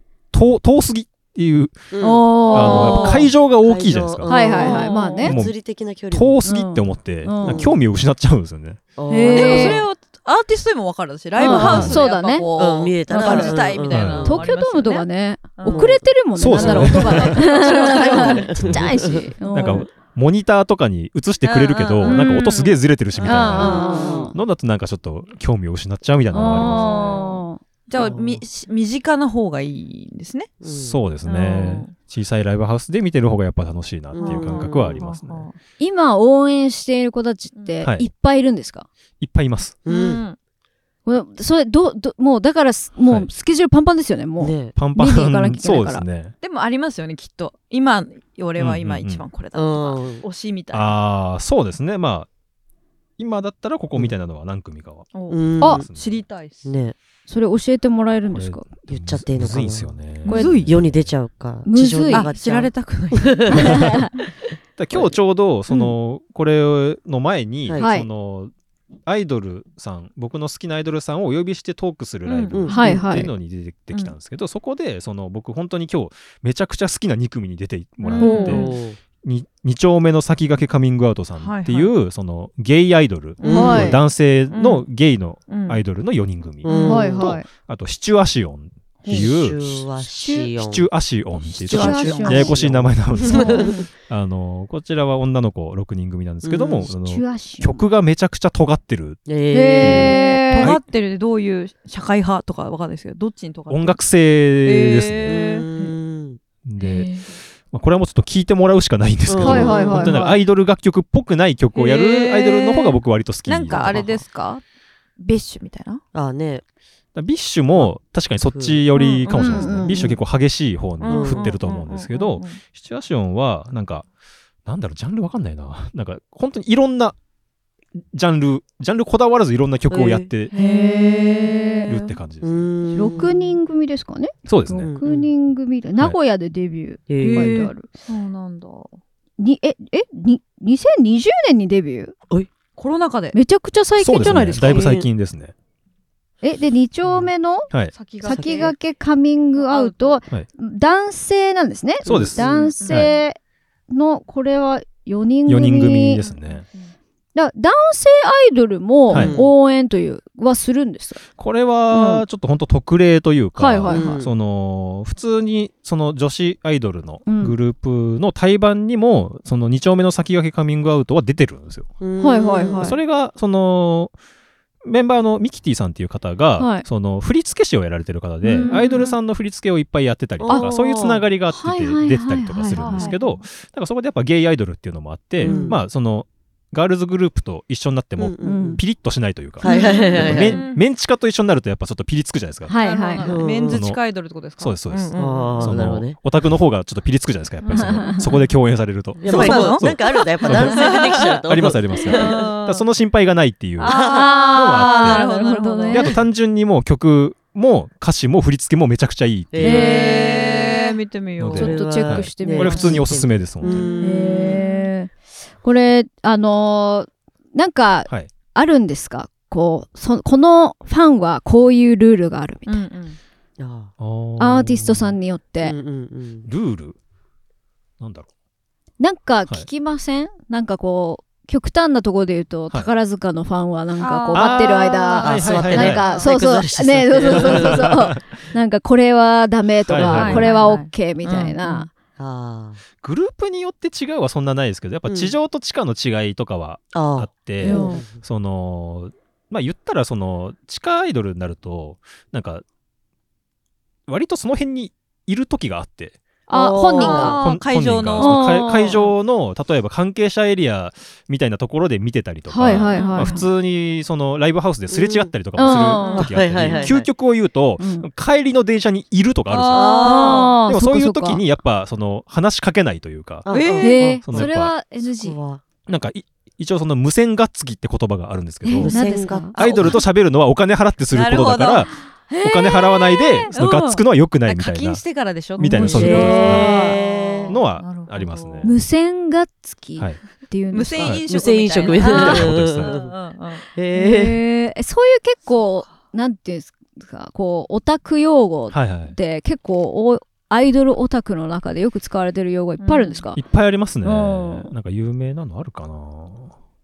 遠遠すぎっていううんおーあのやっぱ会場が大きいじゃないです会か場はいはいはいまあね。もう物理的な距離も遠すぎって思ってうんなんか興味を失っちゃうんですよね。あへでーもーそれをアーティストにもわかるし、ライブハウスでやっぱこうんそうだねうん見えた。ら感じたいみたいな、うん東京ドームとかね。ね、うん遅れてるもんね、そうでなんすなねら音がね ちっちゃいし。ななんかモニターとかに映してくれるけど、うんうんなんか音すげえずれてるしみたいうんなあのだとなんかちょっと興味を失っちゃうみたいなのがありまあじゃあ、み、し身近な方がいいんですね。す。そうですうねん。小さいライブハウスで見てる方がやっぱ楽しいなっていう感覚はありますね。今応援している子たちってはいいっぱいいるんですか、いっぱいいます。ううんうんん。これそれどうどうもうだからすはもいうスケジュールパンパンですよねもう、ねパンパン。見に行かなきゃいけなそいうかでらすね。でもありますよね、きっと。今、俺は今うんうんうん一番これだうとか、ん推しみたいな。ああ、そうですね。まあ、今だったらここみたいなのは何組かは。おうんあ知りたいっす。ねそれ教えてもらえるんですかこ言っちゃっていいのかなむずいんですよね。これ世に出ちゃうかむずい地上に上があ、っ知ちゃらうれたくない。だから今日ちょうどその、これの前に、はいそのアイドルさん僕の好きなアイドルさんをお呼びしてトークするライブうんはいっはていいうのに出てきたんですけど、そこでその僕本当に今日めちゃくちゃ好きな2組に出てもらって、うんおおーに 2, 丁目の先駆けカミングアウトさんっていう、そのゲイアイドル、うんはい男性のゲイのうんアイドルの4人組、うんはいはいあとシチュアシオンっていうシチュワシオンシチュアシオンっていうシチちュワょっシオンシチュアシオとンややこしい名前なんですけどうんあのこちらは女の子6人組なんですけども、うんそのシチュアション曲がめちゃくちゃ尖ってるえへー尖ってるでどういう社会派とかわかんないですけど、どっちに尖ってる音楽性ですね。へーうんで、まあ、これはもうちょっと聞いてもらうしかないんですけど、うんはいはいはいはい本当になんかアイドル楽曲っぽくない曲をやへるーアイドルの方が僕割と好きなんかあれですすかビッシュみたいなあねビッシュも確かにそっち寄りかもしれないですね、うんうんビッシュ結構激しい方にうん振ってると思うんですけど、うんうんうんうんシチュアションはなんかなんだろうジャンルわかんないななんか本当にいろんなジャンルジャンルこだわらずいろんな曲をやってへるって感じです、 6 6人組ですかねそうですね、うん6人組で名古屋でデビューえって書いーてある、そうなんだにええに2020年にデビューコロナ禍でめちゃくちゃ最そ近うでじすゃないねですかだいぶ最近ですね、えで2丁目のはい先が先駆けカミングアウト、はい男性なんですねそうです男性のこれは4人組4人組ですねだ男性アイドルもはい応援という、はするんですかこれはちょっと本当特例というか、はいはいうんその普通にその女子アイドルのうんグループの対バンにもその2丁目の先駆けカミングアウトは出てるんですよ。はいはいはいそれがそのメンバーのミキティさんっていう方が、はいその振付師をやられてる方で、うんアイドルさんの振り付けをいっぱいやってたりとあかそういうつながりがあってはいてはいはいはい出てたりとかするんですけどだからそこでやっぱゲイアイドルっていうのもあって、うんまあそのガールズグループと一緒になっても、うんうんうんピリッとしないというか、はいはいはいはいはメい。ねンメンチカと一緒になるとやっぱちょっとピリつくじゃないですか。はいはいなはるほどなるほうどんメンズ地下アイドルってことですかそうですそうですんんあーそなるほのどねオタクの方がちょっとピリつくじゃないですかやっぱ りそうんのそこで共演されると。やっそうぱなのそうなんかあるんだやっぱ男性出てきちゃうと。ありますあります。だかあーらその心配がないっていう。あーなるほどなるほどーであねと単純にもう曲も歌詞も振り付けもめちゃくちゃいいっていう。へえ見てみようちょっとチェックしてみようこれ普通におすすめ。めですもん、うねんへーこれあのーなんかはい。あるんですかこうそこのファンはこういうルールがあるみたいうんうんあなアーティストさんに。によっーて、うんうんうんルールなんだろなんか聞きません、なんかこう極端なところで言うと、い宝塚のファンはなんかこうう。あー待ってる間あー座ってねなんか、そうそう、体育座りね、してそ座うっそてうそうそうそう。なんか、これはダメとか、はいはいはいこれはオッケーみたいな。あグループによって違うはそんなないですけどやっぱ地上と地下の違いとかはーああー。って、うんそのまあ言ったらその地下アイドルになるとなんか割とその辺にいる時があってあ、おー本人が。あー本会場の本人がそあのー会会場の例えば関係者エリアみたいなところで見てたりとか、はいはいはいはい。まあ、普通にそのライブハウスですれ違ったりとかもする時がうんうんはいはいあはっいて究極を言うとうん帰りの電車にいるとかあるんですよ。ああーでもそういう時。っかにやっぱその話しかけないというかあーえーそっかへええー、そのそれはそ NG。こはなんかい一応その無線がっつきって言葉があるんですけえど無無線何です線かが。アイドルと喋るのはお金払ってすることだかならお金払わないでそのがっつくのは良くないみた課いな金してからでしょみたいなそういうことですへーのはありますね。無線がっつきはいっていうん無ですか。線飲食無線飲食みたいなな。みたいなことですうんうんうんうんうんへえ。へーえそういう結構、なんていうんですか、こう、オタク用語っはいはいて結構、おアイドルオタクの中でよく使われてる用語いっぱいあるんですかいっぱいありますねうんなんか有名なのあるかない